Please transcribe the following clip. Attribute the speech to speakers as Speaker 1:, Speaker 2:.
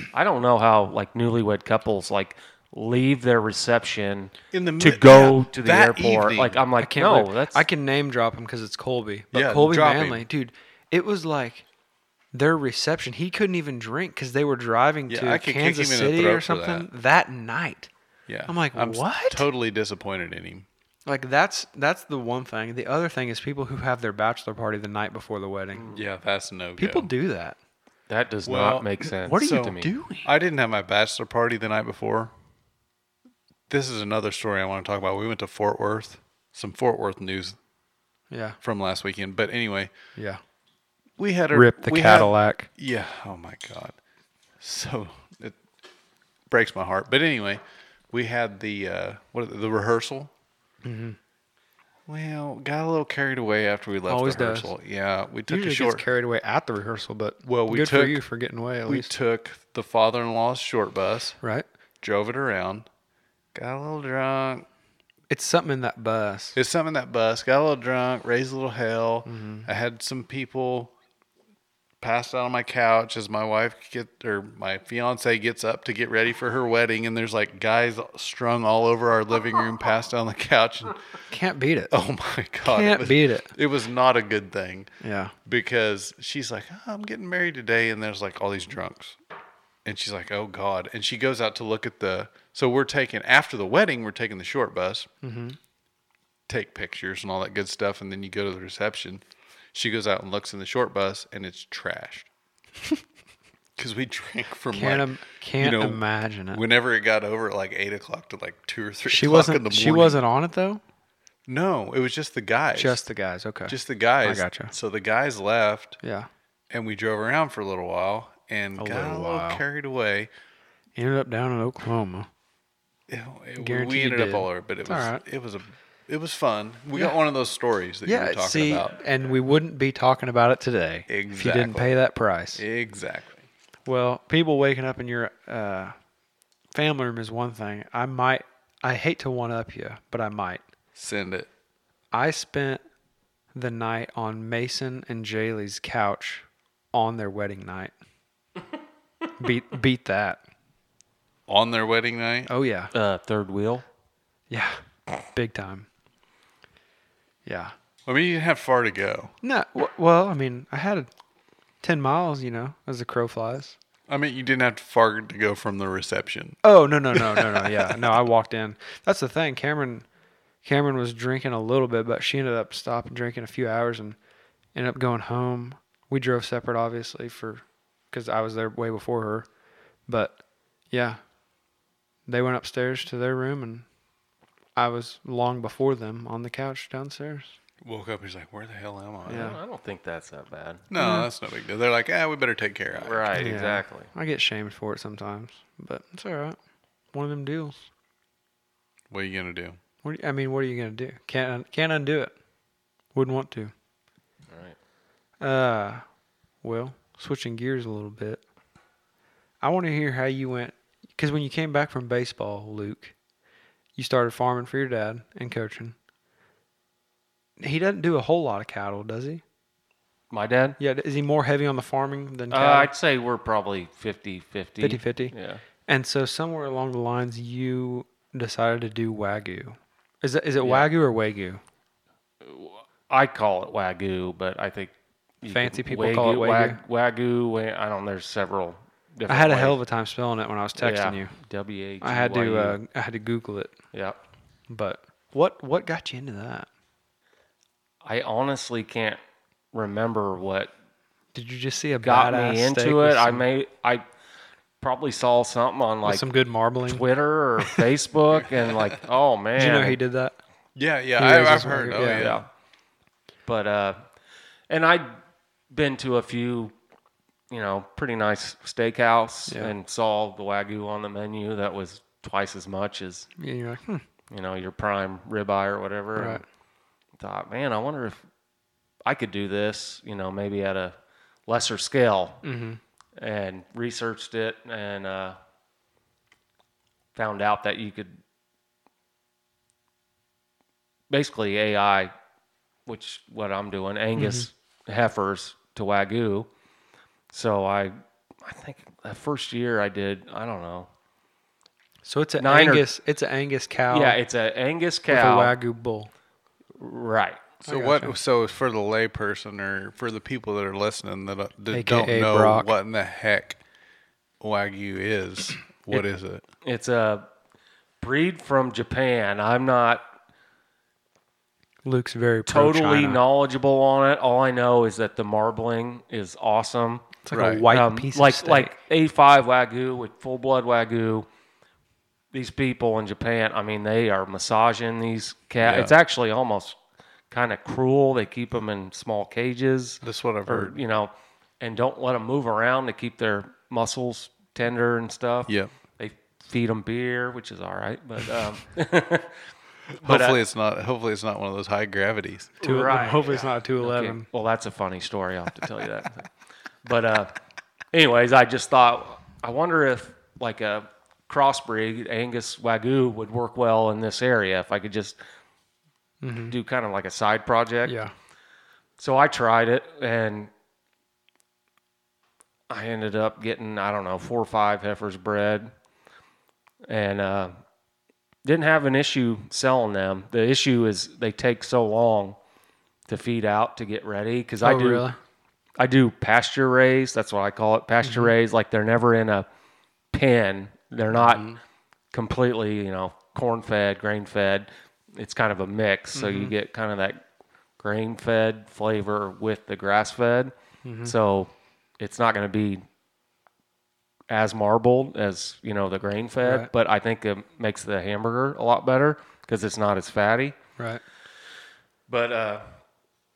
Speaker 1: I don't know how like newlywed couples like leave their reception
Speaker 2: In the
Speaker 1: to
Speaker 2: mid-
Speaker 1: go
Speaker 2: yeah,
Speaker 1: to the
Speaker 2: that
Speaker 1: airport.
Speaker 2: evening.
Speaker 1: Like I'm
Speaker 3: I
Speaker 1: like
Speaker 3: can't.
Speaker 1: no,
Speaker 3: believe-
Speaker 1: that's
Speaker 3: I can name drop him because it's Colby. But
Speaker 2: Yeah,
Speaker 3: Colby
Speaker 2: drop him.
Speaker 3: Manley, dude, it was like their reception. He couldn't even drink because they were driving
Speaker 2: Yeah, I
Speaker 3: to
Speaker 2: could kick
Speaker 3: Kansas
Speaker 2: him in the
Speaker 3: City
Speaker 2: throat for
Speaker 3: or something that. night.
Speaker 2: Yeah.
Speaker 3: I'm like,
Speaker 2: s-
Speaker 3: "What?"
Speaker 2: Totally disappointed in him.
Speaker 3: Like that's that's the one thing. The other thing is people who have their bachelor party the night before the wedding.
Speaker 2: Mm. Yeah, that's no
Speaker 3: People
Speaker 2: go.
Speaker 3: do that.
Speaker 1: that does
Speaker 2: Well,
Speaker 1: not make sense.
Speaker 3: What are you
Speaker 2: So-
Speaker 3: doing?
Speaker 2: I didn't have my bachelor party the night before. This is another story I want to talk about. We went to Fort Worth. Some Fort Worth news
Speaker 3: Yeah,
Speaker 2: from last weekend, but anyway,
Speaker 3: yeah.
Speaker 2: we had our
Speaker 3: Rip the
Speaker 2: we had-
Speaker 3: Cadillac.
Speaker 2: Yeah. Oh my God. So it breaks my heart. But anyway, we had the uh, what the rehearsal.
Speaker 3: Mm-hmm.
Speaker 2: Well, got a little carried away after we left
Speaker 3: Always
Speaker 2: the
Speaker 3: does.
Speaker 2: rehearsal. Yeah, we took
Speaker 3: Usually
Speaker 2: a short.
Speaker 3: gets carried away at the rehearsal, but
Speaker 2: Well, we
Speaker 3: good for
Speaker 2: took-
Speaker 3: you for getting away at
Speaker 2: we
Speaker 3: least,
Speaker 2: took the father-in-law's short bus,
Speaker 3: right?
Speaker 2: drove it around, got a little drunk.
Speaker 3: It's something in that bus.
Speaker 2: It's something that bus got a little drunk, raised a little hell. I had some people passed out on my couch as my wife get or my fiance gets up to get ready for her wedding, and there's like guys strung all over our living room, passed out on the couch. And,
Speaker 3: Can't beat it.
Speaker 2: oh my god,
Speaker 3: Can't
Speaker 2: was,
Speaker 3: beat it.
Speaker 2: It was not a good thing
Speaker 3: Yeah.
Speaker 2: because she's like, "Oh, I'm getting married today, and there's like all these drunks. And she's like, oh God. And she goes out to look at the. So we're taking, after the wedding, we're taking the short bus,
Speaker 3: Mm-hmm.
Speaker 2: take pictures and all that good stuff. And then you go to the reception. She goes out and looks in the short bus, and it's trashed. Because we drank from
Speaker 3: Can't
Speaker 2: like,
Speaker 3: im- can't
Speaker 2: you know,
Speaker 3: imagine it.
Speaker 2: Whenever it got over at like eight o'clock to like two or three
Speaker 3: She
Speaker 2: o'clock in the
Speaker 3: wasn't.
Speaker 2: morning.
Speaker 3: She wasn't on it though.
Speaker 2: No, it was just the guys.
Speaker 3: Just the guys. Okay.
Speaker 2: just the guys.
Speaker 3: I gotcha.
Speaker 2: So the guys left
Speaker 3: yeah.
Speaker 2: and we drove around for a little while and got
Speaker 3: little
Speaker 2: a little
Speaker 3: while.
Speaker 2: carried away.
Speaker 3: Ended up down in Oklahoma.
Speaker 2: It- it-
Speaker 3: Guarantee
Speaker 2: we
Speaker 3: you
Speaker 2: ended
Speaker 3: did.
Speaker 2: up all over, but it
Speaker 3: all
Speaker 2: was
Speaker 3: right.
Speaker 2: it was a it was fun. We got one of those stories that you were talking
Speaker 3: see,
Speaker 2: about.
Speaker 3: and we wouldn't be talking about it today if you didn't
Speaker 2: Exactly.
Speaker 3: pay that price.
Speaker 2: Exactly.
Speaker 3: Well, people waking up in your uh, family room is one thing. I might. I hate to one up you, but I might.
Speaker 2: Send it.
Speaker 3: I spent the night on Mason and Jaylee's couch on their wedding night. beat beat that.
Speaker 2: On their wedding night.
Speaker 3: Oh yeah.
Speaker 1: Uh, third wheel.
Speaker 3: Yeah. Big time. Yeah.
Speaker 2: I mean you didn't have far to go.
Speaker 3: No, w- well, I mean, I had 10 miles, you know, as the crow flies.
Speaker 2: I mean you didn't have far to go from the reception.
Speaker 3: Oh, no, no, no, no, no. Yeah. No, I walked in. That's the thing. Cameron Cameron was drinking a little bit, but she ended up stopping drinking a few hours and ended up going home. We drove separate obviously for cuz I was there way before her. But yeah. They went upstairs to their room and I was long before them on the couch downstairs.
Speaker 2: Woke up he's like, Where the hell am I?
Speaker 3: Yeah. Mm-hmm.
Speaker 1: I don't think that's that bad.
Speaker 2: No, that's no big deal. They're like, ah, we better take care of it.
Speaker 1: Right.
Speaker 3: Yeah.
Speaker 1: Exactly.
Speaker 3: I get shamed for it sometimes, but it's all right. One of them deals.
Speaker 2: What are you gonna do?
Speaker 3: What do you- I mean, what are you gonna do? Can't un- can't undo it. Wouldn't want to. Right. Uh, well, switching gears a little bit. I want to hear how you went, because when you came back from baseball, Luke, you started farming for your dad and coaching. He doesn't do a whole lot of cattle, does he?
Speaker 1: My dad.
Speaker 3: Yeah, is he more heavy on the farming than
Speaker 1: Uh,
Speaker 3: cattle?
Speaker 1: I'd say we're probably 50 50.
Speaker 3: 50-50?
Speaker 1: Yeah.
Speaker 3: And so somewhere along the lines, you decided to do wagyu. Is that is it wagyu or wagyu?
Speaker 1: I call it Wagyu, but I think. you
Speaker 3: Fancy
Speaker 1: can-
Speaker 3: people call it
Speaker 1: Wag- Wagyu. wa- I don't know. There's several different
Speaker 3: I had a
Speaker 1: ways.
Speaker 3: hell of a time spelling it when I was texting you.
Speaker 1: W H. E
Speaker 3: I had to uh, I had to Google it.
Speaker 1: yeah.
Speaker 3: But what what got you into that?
Speaker 1: I honestly can't remember what
Speaker 3: Did you just see a
Speaker 1: got
Speaker 3: badass
Speaker 1: me
Speaker 3: steak
Speaker 1: into
Speaker 3: with
Speaker 1: it. I
Speaker 3: some-
Speaker 1: may I probably saw something on
Speaker 3: with
Speaker 1: like
Speaker 3: some good marbling?
Speaker 1: Twitter or Facebook and like, oh man.
Speaker 3: Did you know he did that?
Speaker 2: Yeah, yeah,
Speaker 3: He
Speaker 2: I,
Speaker 3: raises
Speaker 2: I've heard.
Speaker 3: her-
Speaker 2: Oh
Speaker 3: yeah.
Speaker 2: yeah.
Speaker 1: Yeah. But uh and I'd been to a few, you know, pretty nice steakhouse
Speaker 3: Yeah.
Speaker 1: and saw the wagyu on the menu that was twice as much as,
Speaker 3: And you're like, hmm,
Speaker 1: you know, your prime ribeye or whatever. and
Speaker 3: Right.
Speaker 1: thought, man, I wonder if I could do this, you know, maybe at a lesser scale. Mm-hmm. And researched it and uh, found out that you could basically AI, which
Speaker 3: Mm-hmm.
Speaker 1: what I'm doing, Angus heifers to Wagyu. So I I think that first year I did. I don't know.
Speaker 3: So it's an
Speaker 1: Nine or-
Speaker 3: Angus. It's an Angus cow.
Speaker 1: Yeah, it's a Angus
Speaker 3: with
Speaker 1: cow.
Speaker 3: a wagyu bull.
Speaker 1: Right.
Speaker 2: So what? So for the layperson or for the people that are listening that, uh, that
Speaker 3: AKA
Speaker 2: don't know
Speaker 3: Brock.
Speaker 2: what in the heck wagyu is, what is it?
Speaker 1: It's a breed from Japan. I'm not
Speaker 3: Luke's very pro
Speaker 1: totally
Speaker 3: China.
Speaker 1: knowledgeable on it. All I know is that the marbling is awesome.
Speaker 3: It's like
Speaker 2: Right.
Speaker 3: a white
Speaker 1: Um,
Speaker 3: piece
Speaker 1: like
Speaker 3: of steak.
Speaker 1: like A5 wagyu with full blood wagyu. These people in Japan, I mean, they are massaging these cats.
Speaker 2: Yeah.
Speaker 1: It's actually almost kind of cruel. They keep them in small cages.
Speaker 2: That's what I've
Speaker 1: or
Speaker 2: heard.
Speaker 1: you know, and don't let them move around to keep their muscles tender and stuff.
Speaker 2: Yep.
Speaker 1: They feed them beer, which is all right, but um,
Speaker 2: Hopefully it's not. Hopefully it's not one of those high gravities.
Speaker 3: Two-
Speaker 1: Right,
Speaker 3: Hopefully it's not two
Speaker 1: okay.
Speaker 3: eleven.
Speaker 1: Um, well, that's a funny story. I'll have to tell you that. but uh, anyways, I just thought I wonder if like a crossbreed Angus Wagyu would work well in this area if I could just do kind of like a side project.
Speaker 3: Yeah.
Speaker 1: So I tried it and I ended up getting, I don't know, four or five heifers bred and uh, didn't have an issue selling them. The issue is they take so long to feed out to get ready because I
Speaker 3: Oh,
Speaker 1: do.
Speaker 3: really?
Speaker 1: I do pasture raised. That's what I call it. Pasture
Speaker 3: Mm-hmm.
Speaker 1: raised. Like they're never in a pen. They're not
Speaker 3: Mm-hmm.
Speaker 1: completely, you know, corn fed, grain fed. It's kind of a mix. So
Speaker 3: Mm-hmm.
Speaker 1: you get kind of that grain fed flavor with the grass fed.
Speaker 3: Mm-hmm.
Speaker 1: So it's not going to be as marbled as, you know, the grain fed.
Speaker 3: Right.
Speaker 1: But I think it makes the hamburger a lot better because it's not as fatty.
Speaker 3: Right.
Speaker 1: But uh,